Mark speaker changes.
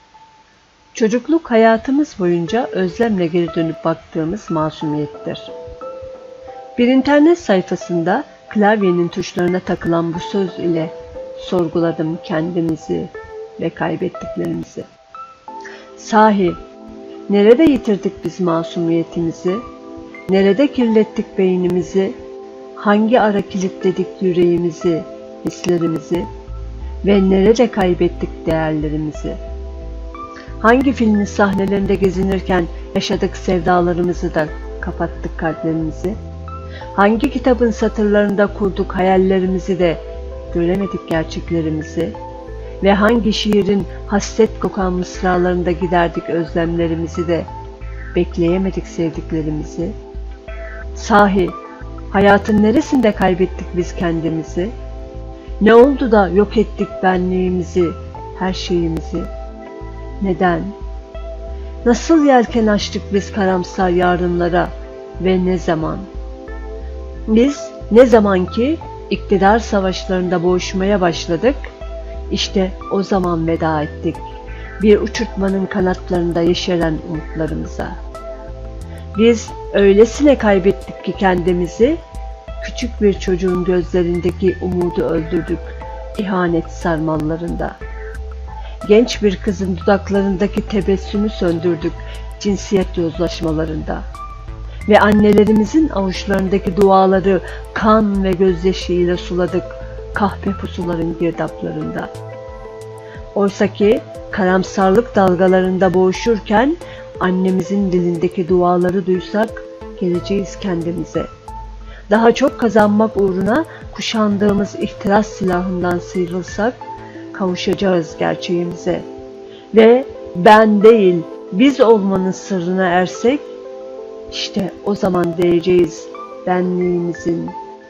Speaker 1: Çocukluk hayatımız boyunca özlemle geri dönüp baktığımız masumiyettir. Bir internet sayfasında klavyenin tuşlarına takılan bu söz ile sorguladım kendimizi ve kaybettiklerimizi. Sahi, nerede yitirdik biz masumiyetimizi? Nerede kirlettik beynimizi? Hangi ara kilitledik yüreğimizi, hislerimizi? Ve nerede kaybettik değerlerimizi? Hangi filmin sahnelerinde gezinirken yaşadık sevdalarımızı da kapattık kalplerimizi? Hangi kitabın satırlarında kurduk hayallerimizi de göremedik gerçeklerimizi? Ve hangi şiirin hasret kokan mısralarında giderdik özlemlerimizi de bekleyemedik sevdiklerimizi? Sahi hayatın neresinde kaybettik biz kendimizi? Ne oldu da yok ettik benliğimizi, her şeyimizi? Neden? Nasıl yelken açtık biz karamsar yarınlara ve ne zaman? Biz ne zaman ki iktidar savaşlarında boğuşmaya başladık, işte o zaman veda ettik bir uçurtmanın kanatlarında yeşeren umutlarımıza. Biz öylesine kaybettik ki kendimizi, küçük bir çocuğun gözlerindeki umudu öldürdük ihanet sarmallarında. Genç bir kızın dudaklarındaki tebessümü söndürdük cinsiyet yozlaşmalarında. Ve annelerimizin avuçlarındaki duaları kan ve gözyaşıyla suladık kahpe pusuların girdaplarında. Oysaki karamsarlık dalgalarında boğuşurken annemizin dilindeki duaları duysak geleceğiz kendimize. Daha çok kazanmak uğruna kuşandığımız ihtiras silahından sıyrılsak kavuşacağız gerçeğimize. Ve ben değil biz olmanın sırrına ersek işte o zaman değeceğiz benliğimizin